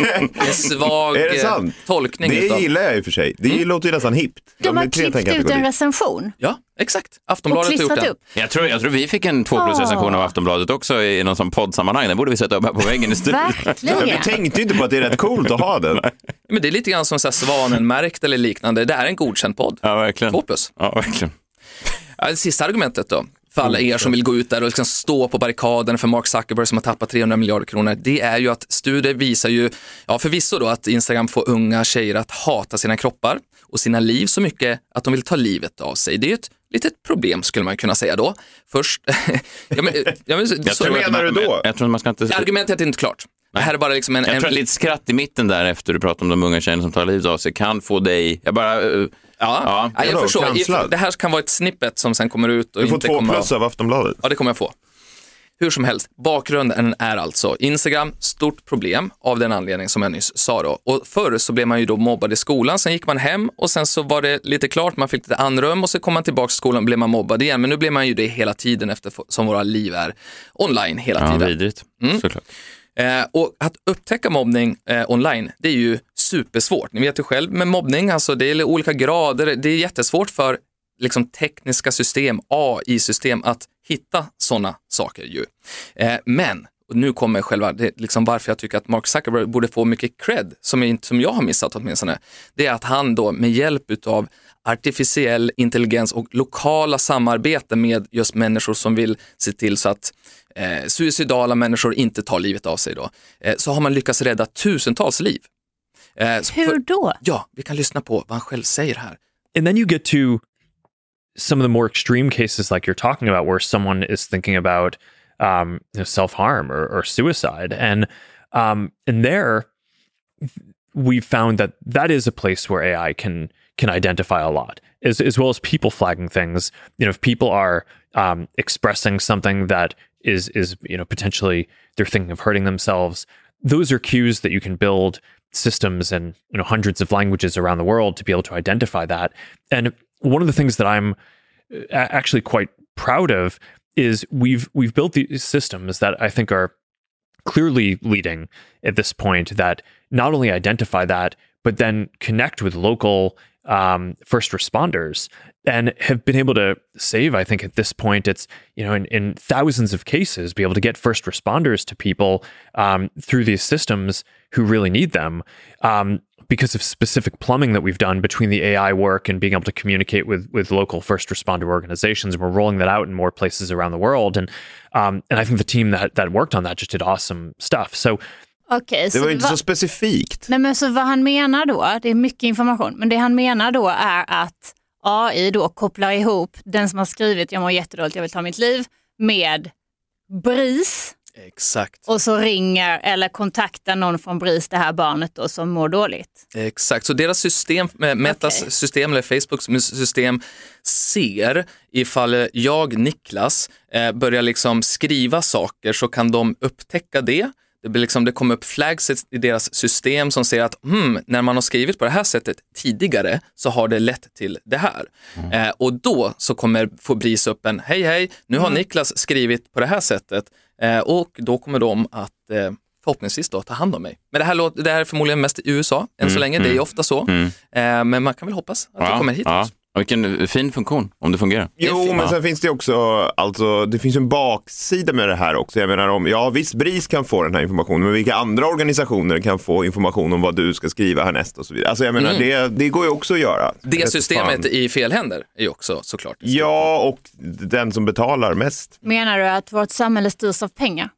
En svag Är det eh, sant? tolkning. Det utav- gillar jag i och för sig. Det låter ju nästan hippt. De har det är tre klippt ut en recension Ja, exakt. och Aftonbladet har gjort den. upp. Jag tror, jag tror vi fick en två plus recension av. Aftonbladet också i någon sån poddsammanhang. Den borde vi sätta upp här på väggen i studion. Du Verkligen. tänkte ju inte på att det är rätt coolt att ha den. Men det är lite grann som så här Svanen-märkt eller liknande. Det är en godkänd podd. Ja, verkligen. Två plus. Ja, verkligen. Ja, det sista argumentet då, för alla er som vill gå ut där och liksom stå på barrikaden för Mark Zuckerberg som har tappat 300 miljarder kronor, det är ju att studier visar ju, ja förvisso då att Instagram får unga tjejer att hata sina kroppar och sina liv så mycket att de vill ta livet av sig. Det är ju ett litet problem skulle man kunna säga då. Först, ja, men, ja, men, så, tror menar att man, du då? Jag tror man ska inte... Argumentet är inte klart. Det här är bara liksom en... Jag en tror att lite skratt i mitten där efter du pratade om de unga tjejerna som tar livet av sig kan få dig... Jag bara... Ja, Ja, ja, jag förstår. kanslad? Det här kan vara ett snippet som sen kommer ut och Du får inte två kommer plus av Aftonbladet. Ja, det kommer jag få. Hur som helst, bakgrunden är alltså Instagram, stort problem av den anledning som jag nyss sa då. Och förr så blev man ju då mobbad i skolan, sen gick man hem och sen så var det lite klart, man fick lite andrum och så kom man tillbaka till skolan och blev man mobbad igen. Men nu blir man ju det hela tiden eftersom våra liv är online hela ja, tiden. vidrigt. Såklart. Eh, och att upptäcka mobbning eh, online, det är ju supersvårt. Ni vet ju själv med mobbning, alltså det är olika grader, det är jättesvårt för liksom, tekniska system, AI-system, att hitta sådana saker ju. Eh, men, och nu kommer själva, det, liksom varför jag tycker att Mark Zuckerberg borde få mycket cred, som, inte, som jag har missat åtminstone, det är att han då med hjälp av artificiell intelligens och lokala samarbeten med just människor som vill se till så att eh, suicidala människor inte tar livet av sig då, eh, så har man lyckats rädda tusentals liv. Eh, Hur för- då? Ja, vi kan lyssna på vad han själv säger här. And then you get to some of the more extreme cases like you're talking about where someone is thinking about um, you know, self-harm or, or suicide. And um, and there we found that that is a place where AI can can identify a lot as, as well as people flagging things. You know if people are um, expressing something that is is you know potentially they're thinking of hurting themselves those are cues that you can build systems and you know hundreds of languages around the world to be able to identify that. And one of the things that i'm uh, actually quite proud of is we've we've built these systems that i think are clearly leading at this point that not only identify that but then connect with local um, first responders and have been able to save i think at this point it's you know in, in thousands of cases be able to get first responders to people um, through these systems who really need them. Um, because of specific plumbing that we've done between the ai work and being able to communicate with with local first responder organizations and we're rolling that out in more places around the world and um, and i think the team that that worked on that just did awesome stuff so Okej, Det så var ju inte vad- så specifikt. Nej, men så vad han menar då, det är mycket information, men det han menar då är att AI då kopplar ihop den som har skrivit jag mår jättedåligt, jag vill ta mitt liv med BRIS Exakt. och så ringer eller kontaktar någon från BRIS det här barnet då som mår dåligt. Exakt, så deras system, eh, Metas Okej. system eller Facebooks system ser ifall jag, Niklas, eh, börjar liksom skriva saker så kan de upptäcka det. Det, blir liksom, det kommer upp flags i deras system som säger att hmm, när man har skrivit på det här sättet tidigare så har det lett till det här. Eh, och då så kommer få BRIS upp en, hej hej, nu har Niklas skrivit på det här sättet eh, och då kommer de att eh, förhoppningsvis då ta hand om mig. Men det här, låter, det här är förmodligen mest i USA än så länge, det är ju ofta så. Eh, men man kan väl hoppas att det kommer hit ja. också. Vilken fin funktion, om det fungerar. Jo, men sen finns det också, alltså, det finns en baksida med det här också. Jag menar om, ja visst BRIS kan få den här informationen, men vilka andra organisationer kan få information om vad du ska skriva härnäst och så vidare. Alltså jag menar, det, det går ju också att göra. Det Rätt systemet fan. i fel händer är ju också såklart. Ja, och den som betalar mest. Menar du att vårt samhälle styrs av pengar?